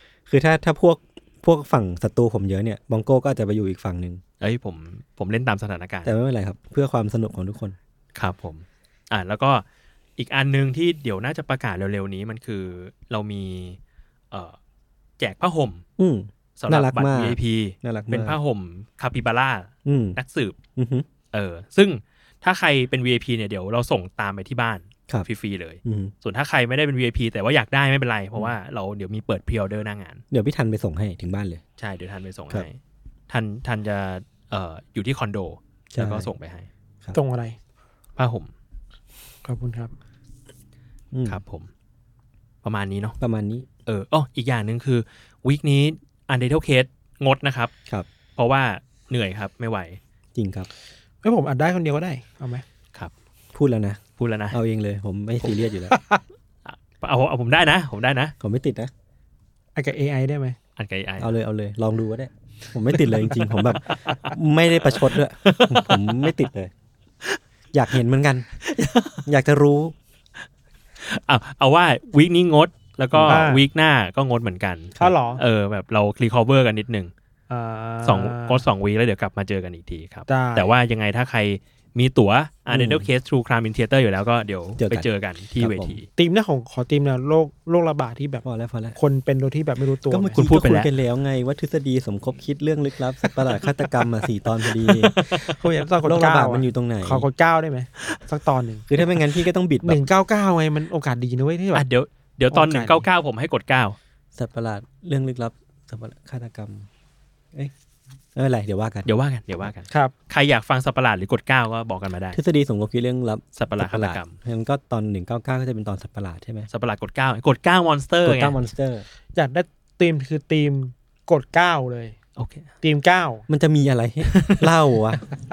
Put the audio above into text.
คือถ้าถ้าพวกพวกฝั่งศัตรูผมเยอะเนี่ยบองโก้ก็อาจจะไปอยู่อีกฝั่งหนึ่ง เอ้ยผมผมเล่นตามสถานการณ์ แต่ไม่เป็นไรครับ เพื่อความสนุกของทุกคน ครับผม อ่าแล้วก็อีกอันหนึ่งที่เดี๋ยวน่าจะประกาศเร็วๆนี้มันคือเรามี เอ่อแจกผ้าห่ม อืม สำหรับ น่ารัก บัตร มาก VIP น่ารักมาก เป็นผ้าห่มคาปิบาร่า อืม นักสืบ อือฮึ เออ ซึ่งถ้าใครเป็น VIP เนี่ยเดี๋ยวเราส่งตามไปที่บ้าน ครับ ฟรีๆเลย อืม ส่วนถ้าใครไม่ได้เป็น VIP แต่ว่าอยากได้ไม่เป็นไร เพราะว่าเราเดี๋ยวมีเปิดพรีออเดอร์หน้างาน เดี๋ยวพี่ทันไปส่งให้ถึงบ้านเลย ใช่ เดี๋ยวทันไปส่ง ครับ ให้ทันทันจะเอ่ออยู่ที่คอนโด ใช่ แล้วก็ส่งไปให้ ตรงอะไร ผ้าห่ม ขอบคุณครับ อืม ครับ ผม ประมาณนี้เนาะ ประมาณนี้ เอออ๋ออีกอย่างหนึ่งคือวีคนี้อันเดอร์เคสงดนะครับ ครับ เพราะว่าเหนื่อยครับไม่ไหว จริงครับ ไม่ผมอัดได้คนเดียวก็ได้ เอาไหม ครับ พูดแล้วนะ พูดแล้วนะ เอาเองเลย ผมไม่ซีเรียสอยู่ แล้ว เอาเอาผมได้นะ ผมได้นะ ผมไม่ติดนะ อัดกับ AI ได้ไหม อันไกไอ เอาเลยเอาเลย ลองดูก็ได้ ผมไม่ติดเลยจริงๆ ผมแบบ ไม่ได้ประชดด้วยผมผมไม่ติดเลย อยากเห็นเหมือนกัน อยากจะรู้ เอาเอาว่าวีคนี้งด แล้วก็ า วีคหน้าก็งดเหมือนกัน อ้าวเหรอ เออแบบเราคลีคอเวอร์กันนิดนึง อ่า สองงดสองวีคแล้วเดี๋ยวกลับมาเจอกันอีกทีครับ ได้ แต่ว่ายังไงถ้าใคร มีตั๋วอ่า อืม เดนเดลเคสทรูครามอินเทเตอร์อยู่แล้วก็เดี๋ยว เจอกัน ไปเจอกันที่ ครับ เว ผม ที ตีมหน้าของขอตีมแนวโรคโรคระบาดที่แบบ พอแล้วพอแล้ว คนเป็นโดยที่แบบไม่รู้ตัว ก็เมื่อ คุ กี้ ณพู ก็ ดไป คุย แล้ว กันแล้วไงว่าทฤษฎีสมคบคิดเรื่องลึกลับสัตว์ประหลาดฆาตกรรมมาสี่ตอนพอดี เขาอยากตอนกด โรคระ เก้า บาดมัน อะ อยู่ตรงไหน ขอกดเก้าได้ไหมสักตอนหนึ่ง คือถ้าไม่งั้นพี่ก็ต้องบิดแบ หบนึ่งเก้าเก้าไงมันโอกาสดีนะเว้ยที่แบ อ่ะ บ เดี๋ยวเดี๋ยวตอน โอ ห เค นึ่งเก้าเก้าผมให้กดเก้า สัตว์ประหลาดเรื่องลึกลับสัตว์ประหลาดฆาตกรรม เอ้ยไม่เป็นไรเดี๋ยวว่ากัน เดี๋ยวว่ากันเดี๋ยวว่ากัน ครับ ใครอยากฟังสัตว์ประหลาดหรือกดเก้าก็บอกกันมาได้ ทฤษฎีสมคบคิดเรื่องลับ สัตว์ประหลาดฆาตกรรม งั้นก็ตอนหนึ่งเก้าเก้าก็จะเป็นตอนสัตว์ประหลาดใช่ไหม สัตว์ประหลาดกดเก้ากดเก้ามอนสเตอร์ ตัว ไง ตั้งมอนสเตอร์ อยากได้ตีมคือตีมกดเก้าเลย โอเค ตีมเก้า มันจะมีอะไรให้ เล่าวะ